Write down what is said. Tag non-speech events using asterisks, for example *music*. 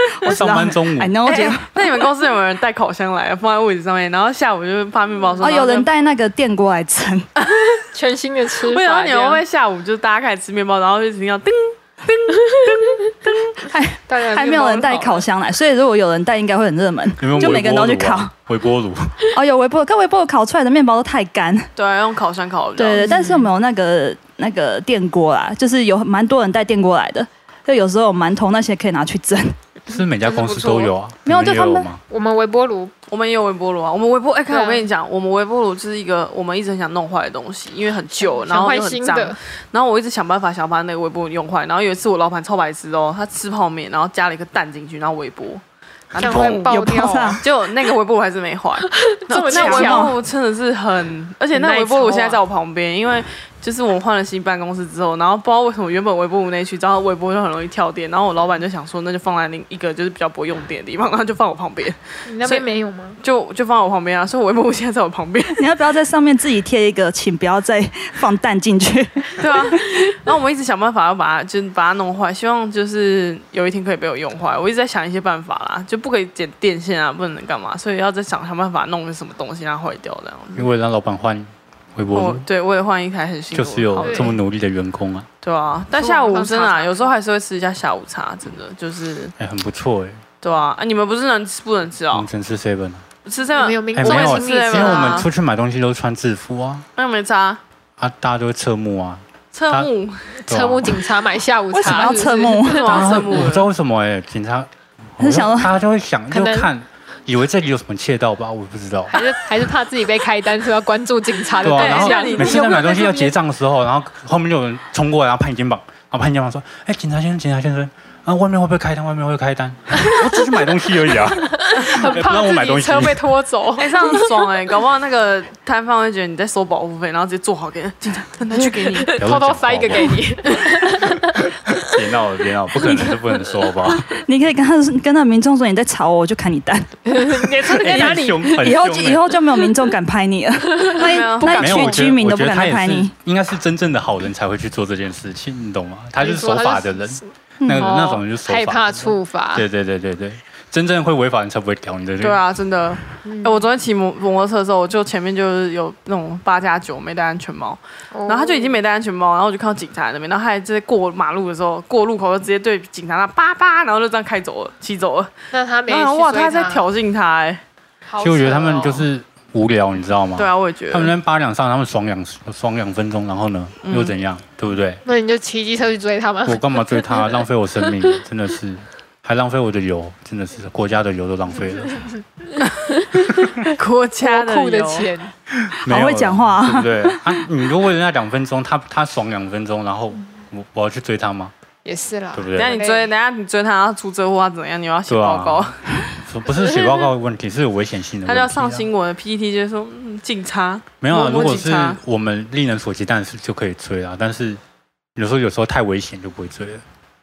我上班中午，I know，结果 *laughs* 那你们公司有没有人带烤箱来放在位置上面，然后下午就发面包说？哦，然有后就人带那个电锅来蒸，全新的吃我想到法这你们会不会样。下午就大家开始吃面包，然后就听到叮，当然还没有人带烤箱来，所以如果有人带，应该会很热门有没有，就微每个人波都去炉啊烤。，微波炉， *laughs* 哦，有微波，跟微波炉烤出来的面包都太干。对啊，用烤箱烤的。对对，但是我们有那个那个电锅啦，就是有蛮多人带电锅来的，就有时候有馒头那些可以拿去蒸。 *laughs* 是每家公司都有啊？不错没有你们就他也们有吗？我们微波炉我们也有微波炉啊，我们微波哎，看、对啊我跟你讲，我们微波炉就是一个我们一直很想弄坏的东西，因为很旧，然啊想后换又新很脏，的，然后我一直想办法想把那个微波炉用坏。然后有一次我老板超白痴哦，他吃泡面，然后加了一个蛋进去，然后微波，这样会有爆掉爆炸啊。结果那个微波炉还是没 *laughs* 坏。那这么那巧微波炉真的是很，而且那很耐微波炉操啊现在在我旁边，因为就是我们换了新办公室之后，然后不知道为什么原本微波炉那区，然后微波就很容易跳电，然后我老板就想说那就放在另一个就是比较不会用电的地方，然后就放我旁边，你那边没有吗？就就放我旁边啊，所以我微波炉现在在我旁边。你要不要在上面自己贴一个，请不要再 *laughs* 放蛋进去？对啊，然后我们一直想办法要把它，就是把它弄坏，希望就是有一天可以被我用坏。我一直在想一些办法啦，就不可以剪电线啊，不能干嘛，所以要再想想办法弄个什么东西让它坏掉这样子。因为让老板换微波我哦炉，对我也换一台很新的，就是好有的这么努力的员工啊，对啊，但下午真的、啊、有时候还是会吃一下下午茶，真的就是哎，很不错哎，对啊。啊，你们不是能吃不能吃我哦们？真是 seven 啊，吃这个没有明哎，我没们有，吃因为 seven 我们啊，出去买东西都穿制服啊，那没差。啊，大家都会侧目啊，侧他目，对啊侧目警察买下午 *laughs* 茶，为什么要侧是目不？是？为什么要大家哦侧会目啊我了？不知道为什么哎，警察，是想说大家就会想可又能看，以为这里有什么窃盗吧，我不知道。还是 *laughs* 还是怕自己被开单，所以要关注警察的对啊，对然后对像象。你每次在买东西有没有在这要边结账的时候，然后后面就有人冲过来，然后拍你肩膀，然后拍你肩膀说：“哎，警察先生，警察先生，啊，外面会不会开单？外面会不会开单？我只是买东西而已啊，很不怕让我买自东己西车被拖 *laughs* 走。哎、这样很爽哎、搞不好那个摊贩会觉得你在收保护费，然后直接做好给警察，拿去给你。偷偷塞一个给你， *laughs* 别闹了，别闹了，不可能，这不能说吧？你可以跟他跟那民众说你在吵我，我就砍你蛋，你真的 *laughs* 在哪里？哎凶，很 *laughs* 以后就凶哎以后就没有民众敢拍 *laughs* 你了，那一没有 *laughs* 那没一有，我觉区居得民我都觉不得敢他来也拍是你。，应该是真正的好人才会去做这件事情，你懂吗？他就是你说守嗯他法是的人，那个哦那种人就是守法的害人，怕处罚，对对对对对，真正会违法人才不会屌你的。对，啊，真的。嗯哎、我昨天骑摩摩托车的时候，我就前面就是有那种八加九没戴安全帽，然然后他就已经没戴安全帽，然后我就看到警察在那边，然后他还在过马路的时候，过路口就直接对警察那叭叭，然后就这样开走了，骑走了。那他没然后去我想哇，追他在挑衅他哎、好其实我觉得他扯们哦就是无聊，你知道吗？对啊，我也觉他们得。在八两上，他们爽两爽两分钟，然后呢嗯 *laughs* 又怎样，对不对？那你就骑机车去追他们我。干嘛追他，浪费我生命，真的是。还浪费我的油，真的是国家的油都浪费 *laughs* 了，国家国库的油，钱，没有会讲话啊对不对？啊，你如果为了那两分钟，他他爽两分钟，然后我我要去追他吗？也是啦对。不等下你对？追，等下你追他，他出车祸他怎样？你要写对啊报告，不是写报告的问题，是有危险性的他就问题啊。要上新闻了。PPT 就说，嗯，警察没有啊，摸如摸果警是察我们力能所及，当然是就可以追啊。但是有时候有时候太危险就不会追了。